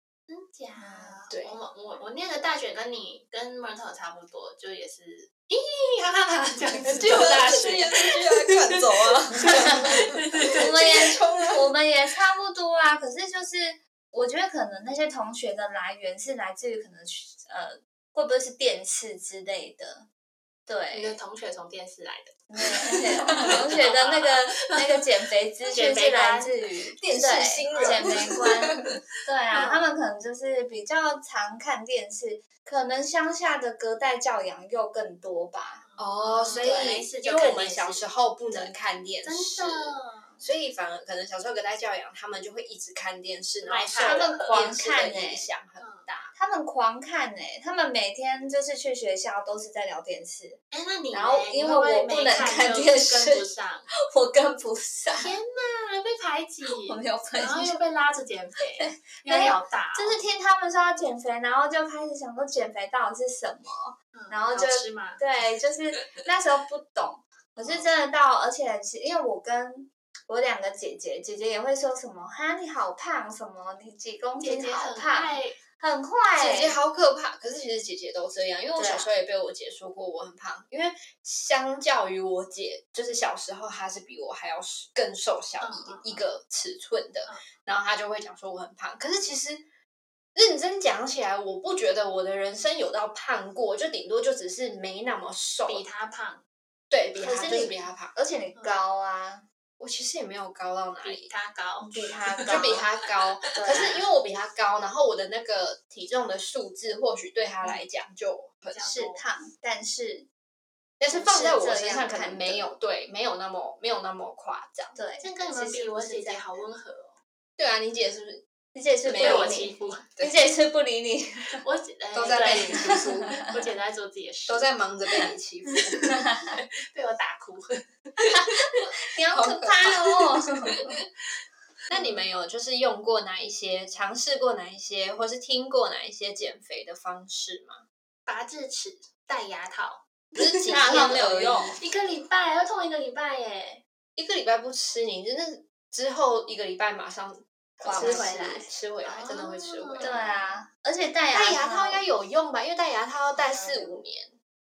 真假？对我我我念的大学跟你跟 m e r t o 差不多，就也是啊咦哈哈哈这样 子啊就读大是学。去看走 啊， 我们也我们也差不多啊，可是就是我觉得可能那些同学的来源是来自于可能呃，会不会是电视之类的？你对，的同学从电视来的，对同学的那个那个减肥资讯减是肥来观自于电视对新闻减肥观，对啊嗯，他们可能就是比较常看电视，可能乡下的隔代教养又更多吧。哦，所以对没事就因看为我们电视小时候不能看电视，真的。所以反而可能小时候隔代教养，他们就会一直看电视，然买后受他们电视狂的看影欸响很大。他们狂看哎、他们每天就是去学校都是在聊电视，哎，那你然后嘞因你为会会我不没能看就电跟视不上，我跟不上，天哪，被排挤， 我没有朋然后友。又被拉着减肥， 没有压力好大哦，就是听他们说要减肥，然后就开始想说减肥到底是什么，嗯然后好就吃嘛，对，就是那时候不懂，可是真的到，而且其因为我跟我两个姐姐，姐姐也会说什么哈你好胖，什么你几公姐斤姐好很胖，爱很快欸、姐姐好可怕，可是其实姐姐都这样，因为我对啊小时候也被我姐说过我很胖，因为相较于我姐，就是小时候她是比我还要瘦更瘦小嗯嗯一一个尺寸的嗯，然后她就会讲说我很胖，可是其实。认真讲起来，我不觉得我的人生有到胖过，就顶多就只是没那么瘦，比她胖，对比可她是就是你比她胖。而且你高啊，我其实也没有高到哪里，比她高，比她哦高，就比 他高。对啊可是因为我比他高，然后我的那个体重的数字，或许对他来讲就很这，样是胖，但是但是放在我身哦是这上样可能看的没有对，没有那么没有那么夸张。对，这跟你们其实比，我不是姐这姐样好温和哦，对啊，你姐是不是你姐是不没理有被我你欺负，你，姐是不理你，我姐哎都在被你对欺负， 我姐在做自己的事，都在忙着被你欺负？ 被我打哭，你好好可可怕哦！那你们有就是用过哪一些，尝试过哪一些，或是听过哪一些减肥的方式吗？拔智齿，戴牙套，不 是几那好天像没有而已用一个礼拜要痛一个礼拜耶，一个礼拜不吃，你真的之后一个礼拜马上狂吃回来吃回来真的会吃回来。对啊，而且戴戴牙牙套应要该有用吧？因为戴牙套要戴四五年，